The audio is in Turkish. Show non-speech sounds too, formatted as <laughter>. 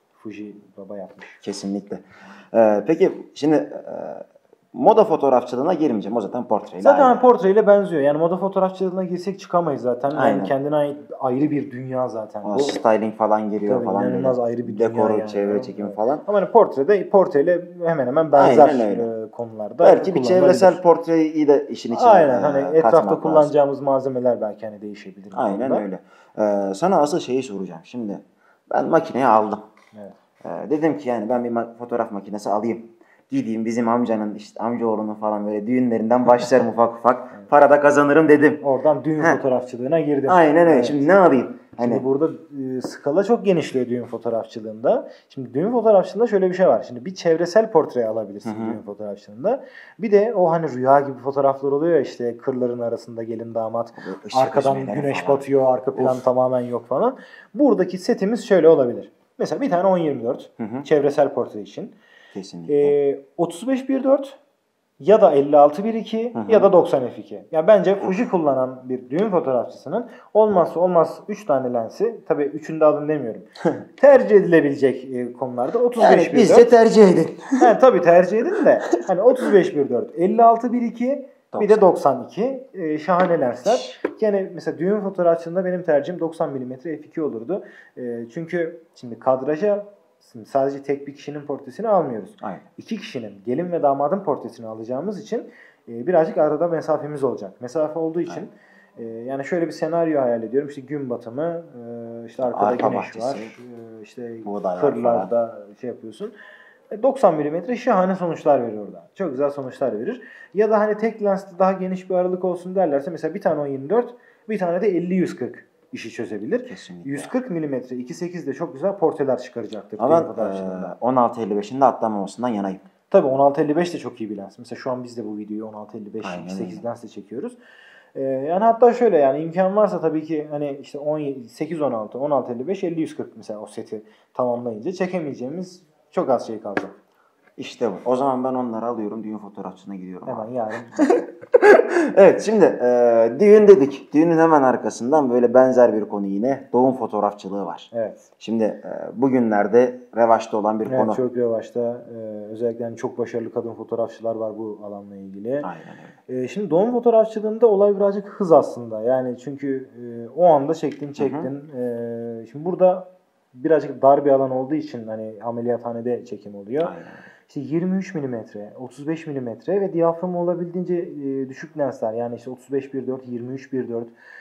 Fuji baba yapmış. kesinlikle. E, peki şimdi e, moda fotoğrafçılığına girmeyeceğim. O zaten portreyle Zaten aynı. portreyle benziyor. Yani moda fotoğrafçılığına girsek çıkamayız zaten. Yani Aynen. kendine ait ayrı bir dünya zaten. Ona Bu, styling falan giriyor Tabii, falan inanılmaz böyle. ayrı bir dünya Dekoru, yani. çevre çekimi falan. ama hani portrede portreyle hemen hemen benzer Aynen öyle. e, konularda. Belki bir çevresel portreyi de işin içine Aynen e, hani katmak etrafta lazım. kullanacağımız malzemeler belki hani değişebilir. Aynen konuda. öyle. Ee, sana asıl şeyi soracağım. Şimdi ben makineyi aldım. Evet. Ee, dedim ki yani ben bir fotoğraf makinesi alayım. Gideyim bizim amcanın işte amcaoğlunun falan böyle düğünlerinden başlarım ufak ufak. Para da kazanırım dedim. Oradan düğün Heh. fotoğrafçılığına girdim. Aynen öyle. Evet. Şimdi ne alayım? Hani Şimdi burada e, skala çok genişliyor düğün fotoğrafçılığında. Şimdi düğün fotoğrafçılığında şöyle bir şey var. Şimdi bir çevresel portre alabilirsin Hı hı. düğün fotoğrafçılığında. Bir de o hani rüya gibi fotoğraflar oluyor ya işte kırların arasında gelin damat. Işık Arkadan güneş falan. batıyor, arka plan Of. tamamen yok falan. Buradaki setimiz şöyle olabilir. Mesela bir tane 10-24 Hı hı. çevresel portre için. Kesinlikle. Ee, 35-1.4 ya da 56-1.2 Hı hı. ya da 90 f2. Ya bence Fuji kullanan bir düğün fotoğrafçısının olmazsa olmaz 3 tane lensi, tabii üçünü de alın demiyorum. <laughs> tercih edilebilecek e, konularda 35 yani 1.4. biz de tercih edin. <laughs> Ha, tabii tercih edin de hani 35 1.4, 56 1.2 bir de 92 e, şahane lensler. Yani mesela düğün fotoğrafçılığında benim tercihim 90 mm f2 olurdu. E, çünkü şimdi kadraja şimdi sadece tek bir kişinin portresini almıyoruz. Aynen. İki kişinin gelin ve damadın portresini alacağımız için e, birazcık arada mesafemiz olacak. Mesafe olduğu için e, yani şöyle bir senaryo hayal ediyorum. İşte gün batımı, e, işte arkada Arka güneş bahçesi, var, e, işte var kırlarda şey yapıyorsun. E, 90 mm şahane sonuçlar verir orada. Çok güzel sonuçlar verir. Ya da hani tek lenste daha geniş bir aralık olsun derlerse mesela bir tane 10-24, bir tane de 50-140 işi çözebilir. Kesinlikle. 140 mm 2.8 de çok güzel portreler çıkaracaktır. Ama e, 16.55'in de atlamamasından yanayım. Tabii 1655 de çok iyi bir lens. Mesela şu an biz de bu videoyu 1655 Aynen 2.8 öyle. lensle çekiyoruz. Ee, yani hatta şöyle yani imkan varsa tabii ki hani işte 17 8 16 16 55 50 140 mesela o seti tamamlayınca çekemeyeceğimiz çok az şey kalacak. İşte bu. O zaman ben onları alıyorum. Düğün fotoğrafçına gidiyorum. Hemen abi. yarın. <laughs> Evet şimdi e, düğün dedik. Düğünün hemen arkasından böyle benzer bir konu yine. Doğum fotoğrafçılığı var. evet. Şimdi e, bugünlerde revaçta olan bir Evet, konu. çok revaçta. Ee, özellikle hani çok başarılı kadın fotoğrafçılar var bu alanla ilgili. Aynen öyle. Ee, şimdi doğum fotoğrafçılığında olay birazcık hız aslında. Yani çünkü e, o anda çektin çektin. Ee, şimdi burada birazcık dar bir alan olduğu için hani ameliyathanede çekim oluyor. Aynen. İşte 23 mm, 35 mm ve diyaframı olabildiğince e, düşük lensler. Yani işte 35 1.4, 23 1.4